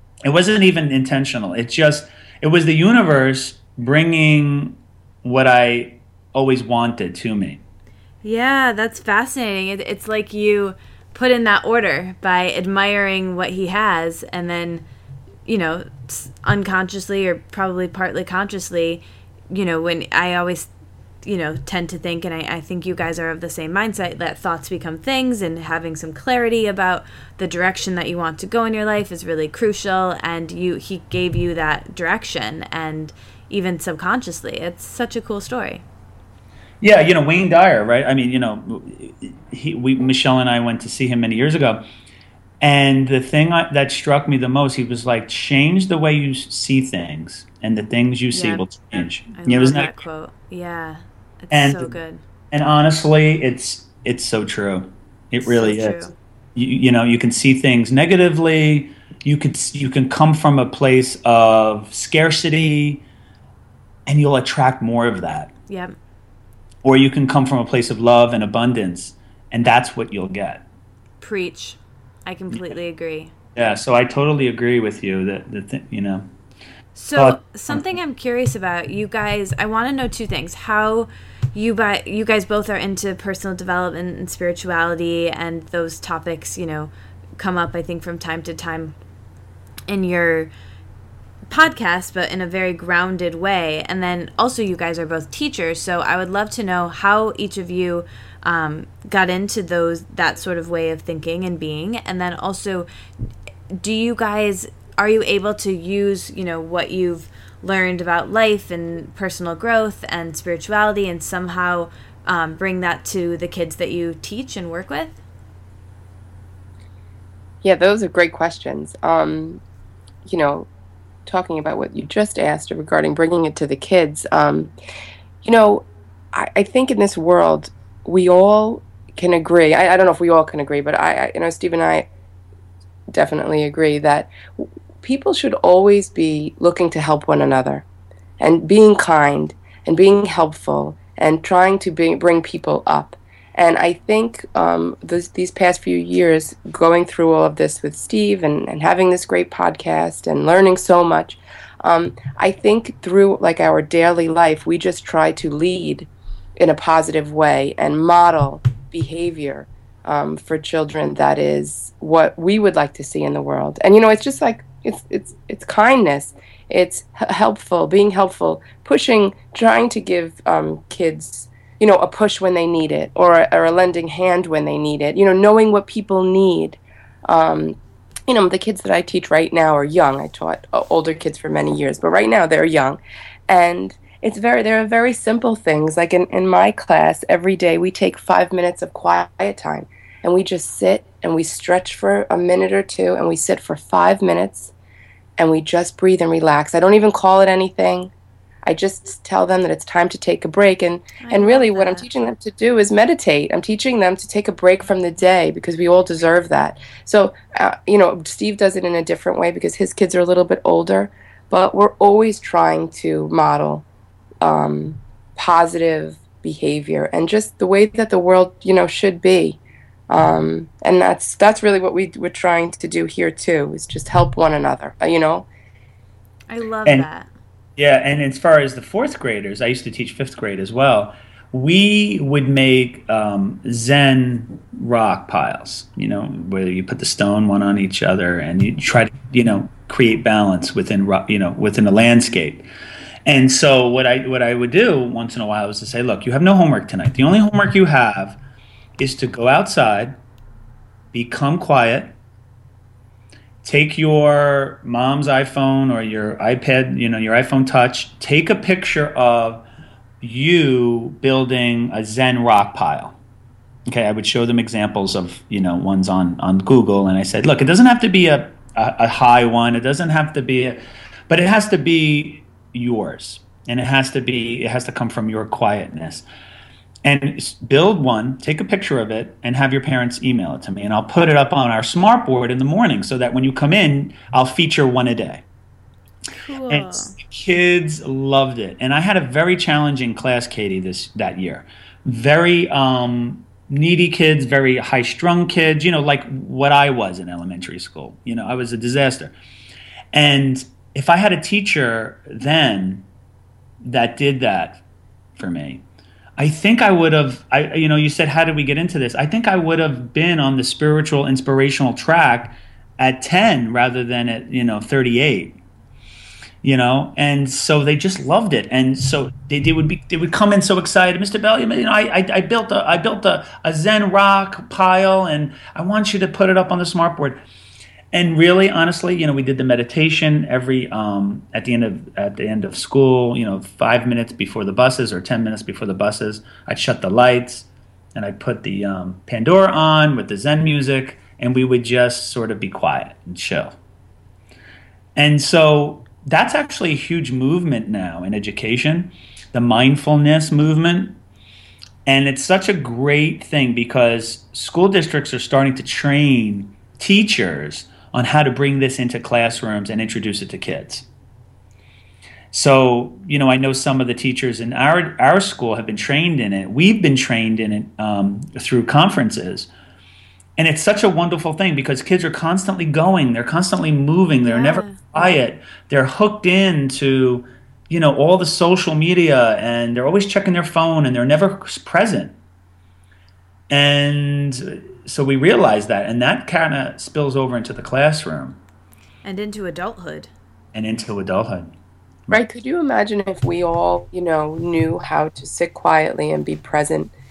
It wasn't even intentional. It just it was the universe bringing what I always wanted to me. Yeah, that's fascinating. It, it's like you put in that order by admiring what he has and then you know unconsciously or probably partly consciously you know when i always you know tend to think and I, I think you guys are of the same mindset that thoughts become things and having some clarity about the direction that you want to go in your life is really crucial and you he gave you that direction and even subconsciously it's such a cool story yeah you know wayne dyer right? I mean you know he, we michelle and i went to see him many years ago. And the thing I, that struck me the most he was like change the way you see things and the things you see will change. I you know, love that, quote. Yeah. It's and so good. and honestly it's it's so true. It really So is. You, you know you can see things negatively. You could you can come from a place of scarcity and you'll attract more of that. Yep or you can come from a place of love and abundance and that's what you'll get preach i completely agree yeah so i totally agree with you that the th- you know So Uh, something I'm curious about, you guys. I want to know two things: how you by you guys both are into personal development and spirituality, and those topics, you know, come up. I think from time to time in your podcast, but in a very grounded way. And then also, you guys are both teachers, so I would love to know how each of you um, got into those that sort of way of thinking and being, and then also do you guys are you able to use you know what you've learned about life and personal growth and spirituality and somehow um, bring that to the kids that you teach and work with Yeah, those are great questions. Um, you know, talking about what you just asked regarding bringing it to the kids, um, you know, I, I think in this world, we all can agree. I, I don't know if we all can agree, but I, I, you know, Steve and I definitely agree that people should always be looking to help one another and being kind and being helpful and trying to bring, bring people up. And I think um, these past few years, going through all of this with Steve and, and having this great podcast and learning so much, um, I think through like our daily life, we just try to lead in a positive way and model behavior um, for children that is what we would like to see in the world. And you know, it's just like it's it's it's kindness. It's helpful, being helpful, pushing, trying to give um, kids, you know, a push when they need it, or or a lending hand when they need it. You know, knowing what people need. Um, you know, the kids that I teach right now are young. I taught uh, older kids for many years, but right now they're young, and it's very there are very simple things. Like in in my class, every day we take five minutes of quiet time, and we just sit and we stretch for a minute or two, and we sit for five minutes, and we just breathe and relax. I don't even call it anything. I just tell them that it's time to take a break and I and really what I'm teaching them to do is meditate. I'm teaching them to take a break from the day because we all deserve that. So, uh, you know, Steve does it in a different way because his kids are a little bit older, but we're always trying to model um, positive behavior and just the way that the world, you know, should be. Um, and that's that's really what we we're trying to do here too is just help one another. uh, You know, i love And- that Yeah, and as far as the fourth graders, I used to teach fifth grade as well. We would make um, Zen rock piles, you know, where you put the stone one on each other, and you try to, you know, create balance within, you know, within a landscape. And so what I what I would do once in a while was to say, look, you have no homework tonight. The only homework you have is to go outside, become quiet, take your mom's iPhone or your iPad, you know, your iPhone Touch, take a picture of you building a Zen rock pile. Okay, I would show them examples of, you know, ones on on Google and I said, look, it doesn't have to be a a, a high one, it doesn't have to be a, but it has to be yours. And it has to be it has to come from your quietness and build one, take a picture of it, and have your parents email it to me. And I'll put it up on our smart board in the morning so that when you come in, I'll feature one a day. cool And kids loved it. And I had a very challenging class, Katie, this that year. Very um, needy kids, very high strung kids, you know, like what I was in elementary school. You know, I was a disaster. And if I had a teacher then that did that for me, I think I would have. I you know, you said how did we get into this? I think I would have been on the spiritual inspirational track at 10 rather than at you know 38 you know and so they just loved it and so they, they would be they would come in so excited mr bell you know I, I, I built a i built a, a zen rock pile and i want you to put it up on the smartboard and really honestly you know we did the meditation every um, at the end of at the end of school you know five minutes before the buses or ten minutes before the buses. I'd shut the lights and i'd put the um, pandora on with the zen music and we would just sort of be quiet and chill. And so that's actually a huge movement now in education the mindfulness movement. And it's such a great thing because school districts are starting to train teachers on how to bring this into classrooms and introduce it to kids. So, you know, I know some of the teachers in our our school have been trained in it. We've been trained in it um, through conferences, and it's such a wonderful thing because kids are constantly going, they're constantly moving, they're yeah. never quiet, they're hooked into, you know, all the social media, and they're always checking their phone, and they're never present. And so we realize that, and that kind of spills over into the classroom and into adulthood. And into adulthood. Right. Could you imagine if we all, you know, knew how to sit quietly and be present